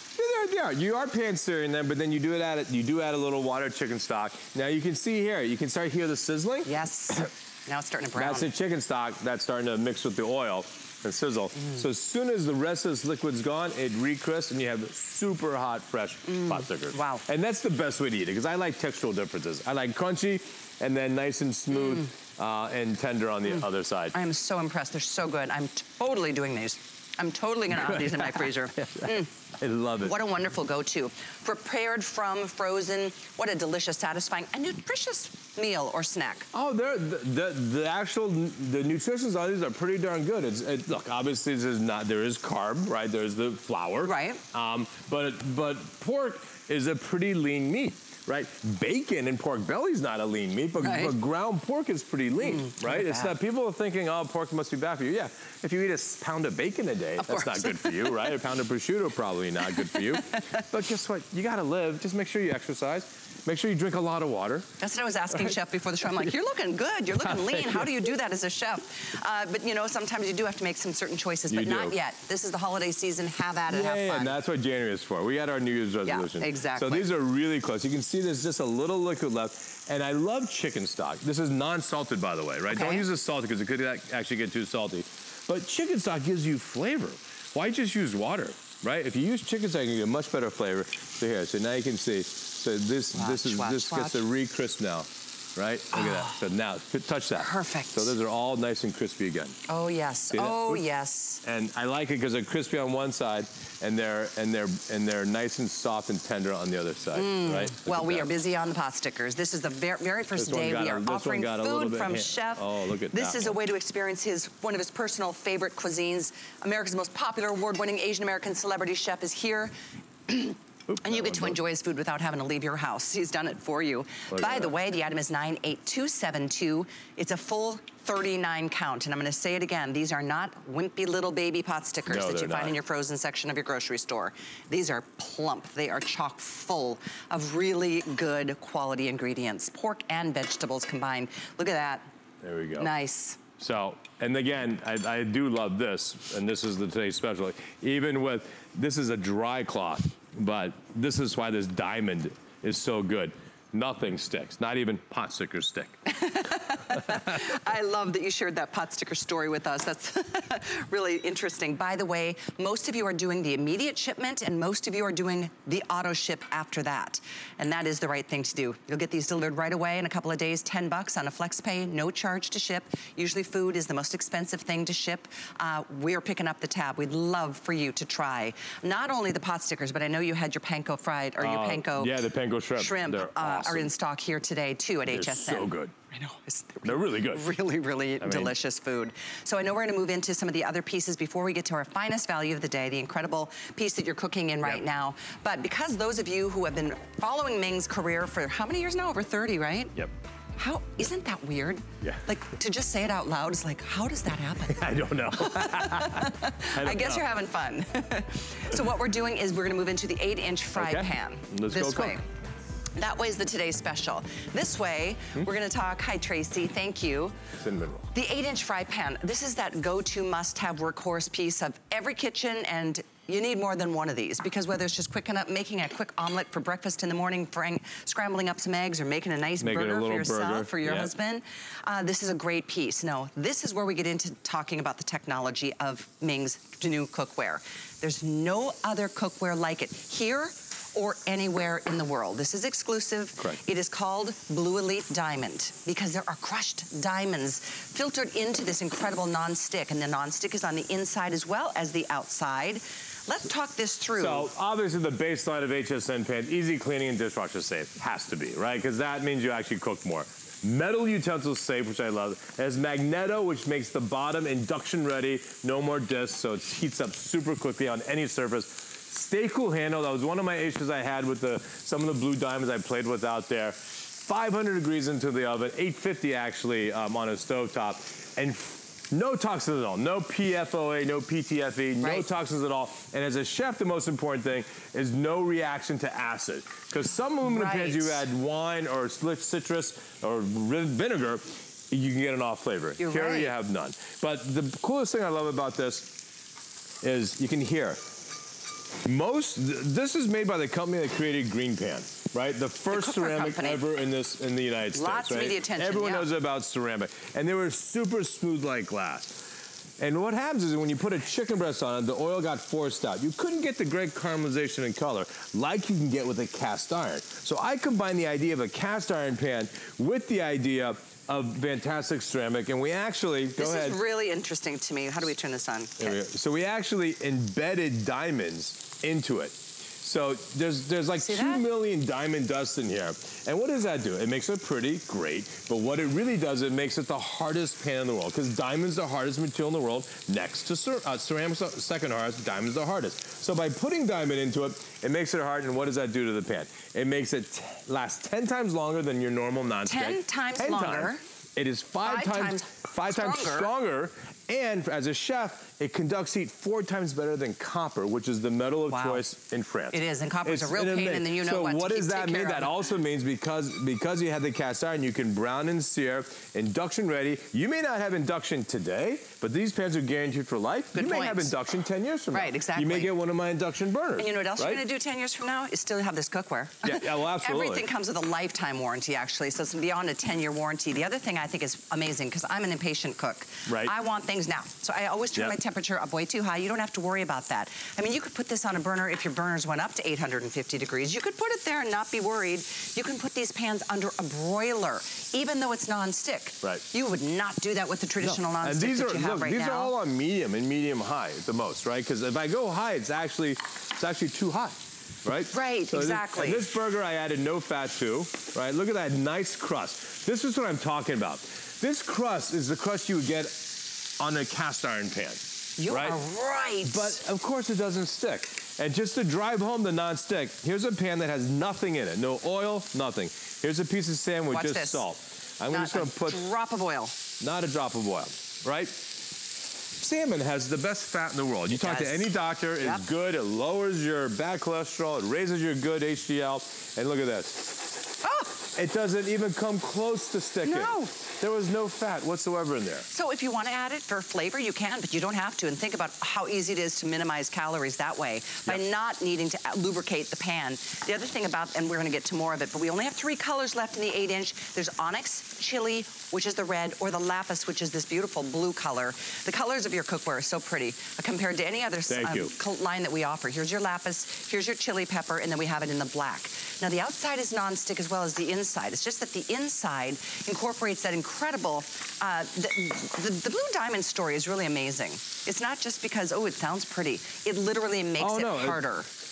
Yeah, you are pan searing them, but then you do it add you do add a little water chicken stock. Now you can see here, you can start hear the sizzling. Yes. now it's starting to brown. That's the chicken stock that's starting to mix with the oil and sizzle. Mm. So as soon as the rest of this liquid's gone, it re-crisps and you have super hot, fresh mm. pot stickers. Wow. And that's the best way to eat it because I like textural differences. I like crunchy and then nice and smooth mm. uh, and tender on the mm. other side. I am so impressed. They're so good. I'm totally doing these. I'm totally gonna have these in my freezer. Mm. I love it. What a wonderful go-to. Prepared from frozen, what a delicious, satisfying, and nutritious meal or snack. Oh, the, the, the actual, the nutritions on these are pretty darn good. It's, it, look, obviously there's not, there is carb, right? There's the flour. Right. Um, but, but pork is a pretty lean meat right? Bacon and pork belly is not a lean meat, but, right. but ground pork is pretty lean, mm, right? It's not, people are thinking, oh, pork must be bad for you. Yeah, if you eat a pound of bacon a day, of that's course. not good for you, right? a pound of prosciutto probably not good for you. but guess what? You gotta live. Just make sure you exercise. Make sure you drink a lot of water. That's what I was asking. Chef before the show. I'm like, you're looking good. You're looking lean. How do you do that as a chef? Uh, but you know, sometimes you do have to make some certain choices, you but do. not yet. This is the holiday season. Have at it. Yeah, have fun. Yeah, and that's what January is for. We got our New Year's resolution. Yeah, exactly. So these are really close. You can see there's just a little liquid left. And I love chicken stock. This is non-salted, by the way, right? Okay. Don't use the salted because it could actually get too salty. But chicken stock gives you flavor. Why just use water, right? If you use chicken stock, you get a much better flavor. So here, so now you can see so this watch, this is watch, this watch. gets a re-crisp now, right? Look oh. at that. So now touch that. Perfect. So those are all nice and crispy again. Oh yes. Oh yes. And I like it because they're crispy on one side and they're and they're and they're nice and soft and tender on the other side, mm. right? Look well, we that. are busy on the pot stickers. This is the very, very first day we are a, offering food from Chef. Oh, look at that. this is one. a way to experience his one of his personal favorite cuisines. America's most popular award-winning Asian American celebrity chef is here. Oop, and you get to enjoy his food without having to leave your house. He's done it for you. Look By the way, the item is 98272. It's a full 39 count. And I'm gonna say it again, these are not wimpy little baby pot stickers no, that you find in your frozen section of your grocery store. These are plump. They are chock full of really good quality ingredients. Pork and vegetables combined. Look at that. There we go. Nice. So, and again, I, I do love this, and this is the today's special. Even with, this is a dry cloth. But this is why this diamond is so good. Nothing sticks, not even pot stickers stick. I love that you shared that pot sticker story with us. That's really interesting. By the way, most of you are doing the immediate shipment and most of you are doing the auto ship after that. And that is the right thing to do. You'll get these delivered right away in a couple of days, 10 bucks on a flex pay, no charge to ship. Usually food is the most expensive thing to ship. Uh, we're picking up the tab. We'd love for you to try not only the pot stickers, but I know you had your panko fried or your uh, panko yeah, the panko shrimp. Shrimp uh, are in stock here today too at They're HSN. so good. I know. They're really good. Really, really I delicious mean, food. So I know we're gonna move into some of the other pieces before we get to our finest value of the day, the incredible piece that you're cooking in right yep. now. But because those of you who have been following Ming's career for how many years now? Over 30, right? Yep. How, isn't that weird? Yeah. Like, to just say it out loud is like, how does that happen? I don't know. I, don't I, guess know. you're having fun. so what we're doing is we're gonna move into the eight inch fry okay. pan. Let's this go way. Cook. That way is the today's special. This way, hmm? we're gonna talk, hi Tracy, thank you. Cinnamon roll. The eight inch fry pan. This is that go-to must-have workhorse piece of every kitchen and you need more than one of these because whether it's just quick up, making a quick omelet for breakfast in the morning, frying, scrambling up some eggs or making a nice making burger a for yourself burger. for your husband, uh, this is a great piece. No, this is where we get into talking about the technology of Ming's new cookware. There's no other cookware like it. Here, or anywhere in the world. This is exclusive. Correct. It is called Blue Elite Diamond because there are crushed diamonds filtered into this incredible non-stick and the non-stick is on the inside as well as the outside. Let's talk this through. So obviously the baseline of HSN pan, easy cleaning and dishwasher safe, has to be, right? Because that means you actually cook more. Metal utensils safe, which I love. It has magneto, which makes the bottom induction ready, no more discs, so it heats up super quickly on any surface. Stay cool handle. That was one of my issues I had with the some of the blue diamonds I played with out there. 500 degrees into the oven, 850 actually um, on a stove top, and No toxins at all. No PFOA, no PTFE, no Right. toxins at all. And as a chef, the most important thing is no reaction to acid. Because some aluminum pans, you add wine or citrus or vinegar, you can get an off flavor. You're Here right. you have none. But the coolest thing I love about this is you can hear. Most, th- this is made by the company that created Green Pan, right? The first cookware ceramic company. ever in this in the United States. Lots of right? media attention, Everyone yeah. knows about ceramic, and they were super smooth like glass. And what happens is when you put a chicken breast on it, the oil got forced out. You couldn't get the great caramelization and color like you can get with a cast iron. So I combined the idea of a cast iron pan with the idea of fantastic ceramic, and we actually go This ahead. is really interesting to me. How do we turn this on? We. So we actually embedded diamonds into it. So there's there's like See two that? million diamond dust in here. And what does that do? It makes it pretty, great. But what it really does, it makes it the hardest pan in the world. Because diamond's the hardest material in the world. Next to cer- uh, ceramic's second hardest, diamond's the hardest. So by putting diamond into it, it makes it hard. And what does that do to the pan? It makes it last 10 times longer than your normal nonstick. 10 times 10 longer. It is five, Five times, times five times stronger. stronger. And as a chef, it conducts heat four times better than copper, which is the metal of Wow. choice in France. It is, and copper is a It's real pain, and then you know so what to what does that mean? That of. also means because because you have the cast iron, you can brown and sear, induction ready. You may not have induction today, but these pans are guaranteed for life. Good you may have induction 10 years from now. Right, exactly. You may get one of my induction burners. And you know what else right? you're going to do 10 years from now? Is still have this cookware. Yeah, yeah, well, absolutely. Everything comes with a lifetime warranty, actually, so it's beyond a 10-year warranty. The other thing I think is amazing, because I'm an impatient cook. Right. I want things now. So I always turn Yep. my temperature up way too high. You don't have to worry about that. I mean, you could put this on a burner if your burners went up to 850 degrees. You could put it there and not be worried. You can put these pans under a broiler, even though it's non-stick. Right. You would not do that with the traditional No. non-stick and these that are you have look, right these now. are all on medium and medium high at the most, right? Because if I go high, it's actually it's actually too hot right? Right, So this- exactly. and this burger I added no fat to, right? Look at that nice crust. This is what I'm talking about. This crust is the crust you would get on a cast iron pan. You right? are right. But of course it doesn't stick. And just to drive home the non-stick, here's a pan that has nothing in it. No oil, nothing. Here's a piece of salmon with Watch just this. salt. I'm not just gonna put a put drop of oil. not a drop of oil, right? Salmon has the best fat in the world. You It talk does. to any doctor, Yep. it's good. It lowers your bad cholesterol. It raises your good HDL. And look at this. It doesn't even come close to sticking. No. There was no fat whatsoever in there. So if you want to add it for flavor, you can, but you don't have to. And think about how easy it is to minimize calories that way by Yep. not needing to uh, lubricate the pan. The other thing about, and we're going to get to more of it, but we only have three colors left in the eight inch. There's onyx, chili, which is the red, or the lapis, which is this beautiful blue color. The colors of your cookware are so pretty uh, compared to any other um, line that we offer. Here's your lapis, here's your chili pepper, and then we have it in the black. Now the outside is non-stick as well as the inside. It's just that the inside incorporates that incredible, uh, the, the, the blue diamond story is really amazing. It's not just because, oh, it sounds pretty. It literally makes Oh, it no, it- harder.